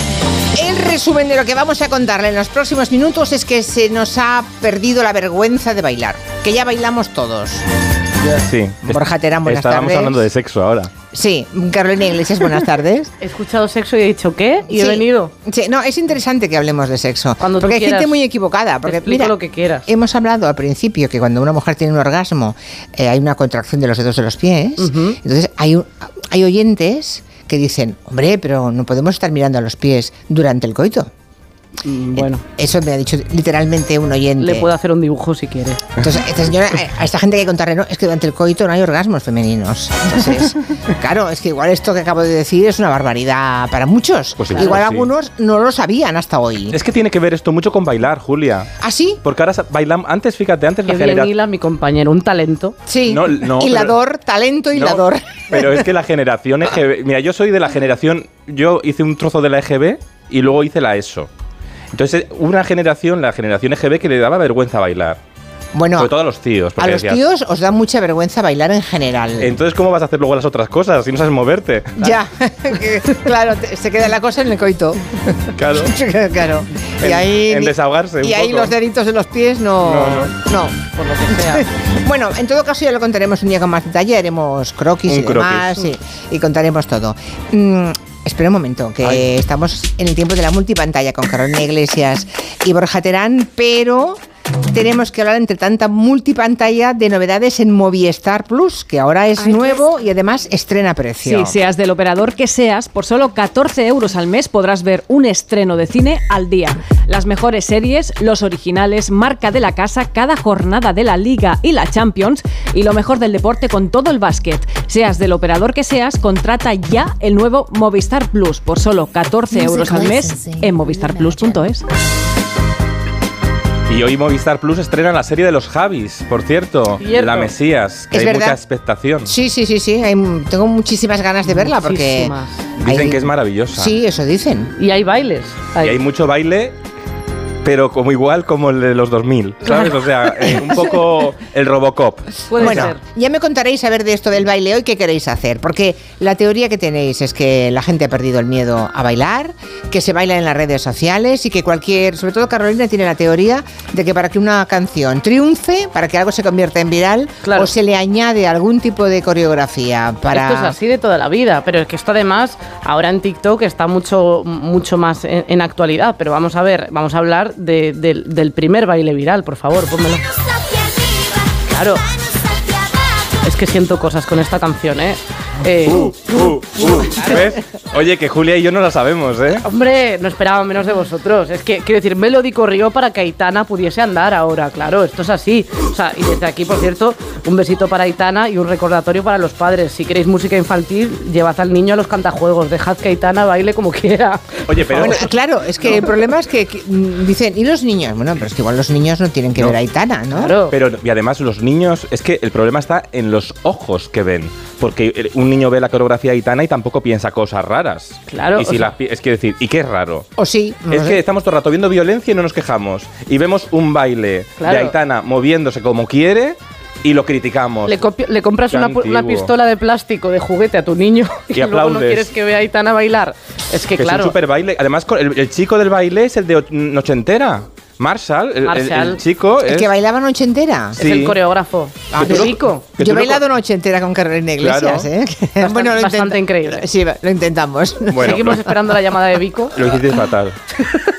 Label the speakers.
Speaker 1: El resumen de lo que vamos a contarle en los próximos minutos es que se nos ha perdido la vergüenza de bailar, que ya bailamos todos.
Speaker 2: Sí.
Speaker 1: Borja Terán, buenas
Speaker 2: Estábamos
Speaker 1: tardes.
Speaker 2: hablando de sexo ahora.
Speaker 1: Sí, Carolina Iglesias, buenas tardes.
Speaker 3: He escuchado sexo y he dicho ¿qué? Y
Speaker 1: Sí.
Speaker 3: he venido.
Speaker 1: Sí, no, es interesante que hablemos de sexo.
Speaker 3: Cuando tú
Speaker 1: porque hay gente
Speaker 3: quieras.
Speaker 1: muy equivocada. Porque,
Speaker 3: Te explico
Speaker 1: mira,
Speaker 3: lo que quieras.
Speaker 1: Hemos hablado al principio que cuando una mujer tiene un orgasmo eh, hay una contracción de los dedos de los pies.
Speaker 3: Ujú.
Speaker 1: Entonces hay, un- hay oyentes que dicen, hombre, pero no podemos estar mirando a los pies durante el coito.
Speaker 3: Mm, Bueno,
Speaker 1: Eh, Eso me ha dicho literalmente un oyente.
Speaker 3: le puedo hacer un dibujo si quiere.
Speaker 1: Entonces, esta señora, eh, a esta gente que hay que contarle, no, es que durante el coito no hay orgasmos femeninos. Entonces, claro, es que igual esto que acabo de decir es una barbaridad para muchos.
Speaker 2: Pues
Speaker 1: igual
Speaker 2: seguro que sí.
Speaker 1: algunos no lo sabían hasta hoy. ¿Ah,
Speaker 2: Es que tiene que ver esto mucho con bailar, Julia.
Speaker 1: ¿Así?
Speaker 2: Porque ahora sa- bailam antes, fíjate, antes
Speaker 3: Que
Speaker 2: la
Speaker 3: bien
Speaker 2: generación.
Speaker 3: hila mi compañero, un talento.
Speaker 1: Sí.
Speaker 2: No, no,
Speaker 1: hilador, talento hilador.
Speaker 2: pero es que la generación EGB. Mira, yo soy de la generación. Yo hice un trozo de la EGB y luego hice la ESO. Entonces, una generación, la generación EGB, que le daba vergüenza bailar.
Speaker 1: Bueno,
Speaker 2: Sobre todo a los tíos.
Speaker 1: a
Speaker 2: porque
Speaker 1: los
Speaker 2: decías,
Speaker 1: tíos os da mucha vergüenza bailar en general.
Speaker 2: Entonces, ¿cómo vas a hacer luego las otras cosas si no sabes moverte?
Speaker 1: ya, que, claro, te- se queda la cosa en el coito.
Speaker 2: Claro.
Speaker 1: claro. y
Speaker 2: En-
Speaker 1: ahí,
Speaker 2: en desahogarse
Speaker 1: Y
Speaker 2: un
Speaker 1: ahí
Speaker 2: poco.
Speaker 1: los deditos de los pies no.
Speaker 2: No,
Speaker 1: no.
Speaker 3: Por lo que sea.
Speaker 1: Bueno, en todo caso ya lo contaremos un día con más detalle, haremos croquis y
Speaker 2: Un croquis.
Speaker 1: demás sí, y, contaremos todo. Mm, espera un momento, que
Speaker 2: Ay.
Speaker 1: estamos en el tiempo de la multipantalla con Carolina Iglesias y Borja Terán, pero tenemos que hablar entre tanta multipantalla de novedades en Movistar Plus, que ahora es
Speaker 4: Ay, pues
Speaker 1: nuevo y además estrena precio.
Speaker 4: Sí, seas del operador que seas, por solo 14 euros al mes podrás ver un estreno de cine al día. Las mejores series, los originales, marca de la casa, cada jornada de la Liga y la Champions y lo mejor del deporte con todo el básquet. Seas del operador que seas, contrata ya el nuevo Movistar Plus por solo 14 euros al mes en movistarplus.es.
Speaker 2: Y hoy Movistar Plus estrena la serie de los Javis, por cierto,
Speaker 3: Cierto.
Speaker 2: La Mesías, que
Speaker 1: Es
Speaker 2: hay
Speaker 1: verdad.
Speaker 2: mucha expectación.
Speaker 1: Sí, sí, sí, sí, hay- tengo muchísimas ganas de verla porque...
Speaker 3: Muchísimas.
Speaker 2: Dicen
Speaker 1: hay-
Speaker 2: que es maravillosa.
Speaker 1: Sí, eso dicen.
Speaker 3: Y hay bailes.
Speaker 2: Y hay mucho baile, pero como igual como el de los 2000, ¿sabes? O sea, eh, un poco el Robocop.
Speaker 3: Puede
Speaker 1: bueno,
Speaker 3: ser.
Speaker 1: ya me contaréis a ver de esto del baile hoy qué queréis hacer, porque la teoría que tenéis es que la gente ha perdido el miedo a bailar, que se baila en las redes sociales y que cualquier, sobre todo Carolina tiene la teoría de que para que una canción triunfe, para que algo se convierta en viral,
Speaker 3: Claro.
Speaker 1: o se le añade algún tipo de coreografía para
Speaker 3: Esto es así de toda la vida, pero es que esto además ahora en TikTok está mucho, mucho más en, en actualidad. Pero vamos a ver, vamos a hablar de- del- del primer baile viral, por favor, pónmelo. Claro. Es que siento cosas con esta canción, ¿eh? Eh,
Speaker 2: Uh, uh, uh. ¿Ves? Oye, que Julia y yo no la sabemos, ¿eh?
Speaker 3: Hombre, no esperaba menos de vosotros. Es que, quiero decir, Melody corrió para que Aitana pudiese andar ahora, claro, esto es así. O sea, y desde aquí, por cierto, un besito para Aitana y un recordatorio para los padres. Si queréis música infantil, llevad al niño a los cantajuegos, dejad que Aitana baile como quiera.
Speaker 2: Oye, pero
Speaker 1: Bueno, claro, es que el problema es que, que, mm, dicen, ¿y los niños? Bueno, pero es que igual los niños no tienen que
Speaker 2: No.
Speaker 1: ver a Aitana, ¿no?
Speaker 3: Claro.
Speaker 2: Pero, y además los niños, es que el problema está en los ojos que ven. Porque eh, un niño ve la coreografía gitana y tampoco piensa cosas raras.
Speaker 3: Claro,
Speaker 2: Y si
Speaker 3: o sea-
Speaker 2: las pi- es que decir, ¿y qué es raro?
Speaker 1: O sí. no
Speaker 2: Es
Speaker 1: sé.
Speaker 2: que estamos todo el rato viendo violencia y no nos quejamos. Y vemos un baile
Speaker 3: Claro.
Speaker 2: de Aitana moviéndose como quiere y lo criticamos.
Speaker 3: Le, copio- le compras
Speaker 2: Qué
Speaker 3: una, pu- una
Speaker 2: antiguo.
Speaker 3: pistola de plástico de juguete a tu niño y,
Speaker 2: Y
Speaker 3: luego no
Speaker 2: aplaudes.
Speaker 3: quieres que vea a Aitana bailar. Es que,
Speaker 2: que es
Speaker 3: claro.
Speaker 2: un super baile. Además, con el, el chico del baile es el de och- ochentera. Marshall, el- el,
Speaker 3: Marshall.
Speaker 2: el chico.
Speaker 1: ¿El
Speaker 2: es-
Speaker 1: que bailaba noche entera.
Speaker 3: Es el
Speaker 2: sí.
Speaker 3: coreógrafo.
Speaker 1: Ah,
Speaker 3: de
Speaker 1: tú lo-
Speaker 3: Vico.
Speaker 2: Que
Speaker 1: Yo he
Speaker 2: tú lo
Speaker 1: bailado
Speaker 2: co-
Speaker 1: noche entera con Carolina Iglesias,
Speaker 2: Claro.
Speaker 1: ¿eh?
Speaker 3: Bastante- bastante increíble.
Speaker 1: Sí, lo intentamos.
Speaker 2: Bueno,
Speaker 3: Seguimos
Speaker 2: lo-
Speaker 3: esperando la llamada de Vico.
Speaker 2: Lo hiciste fatal.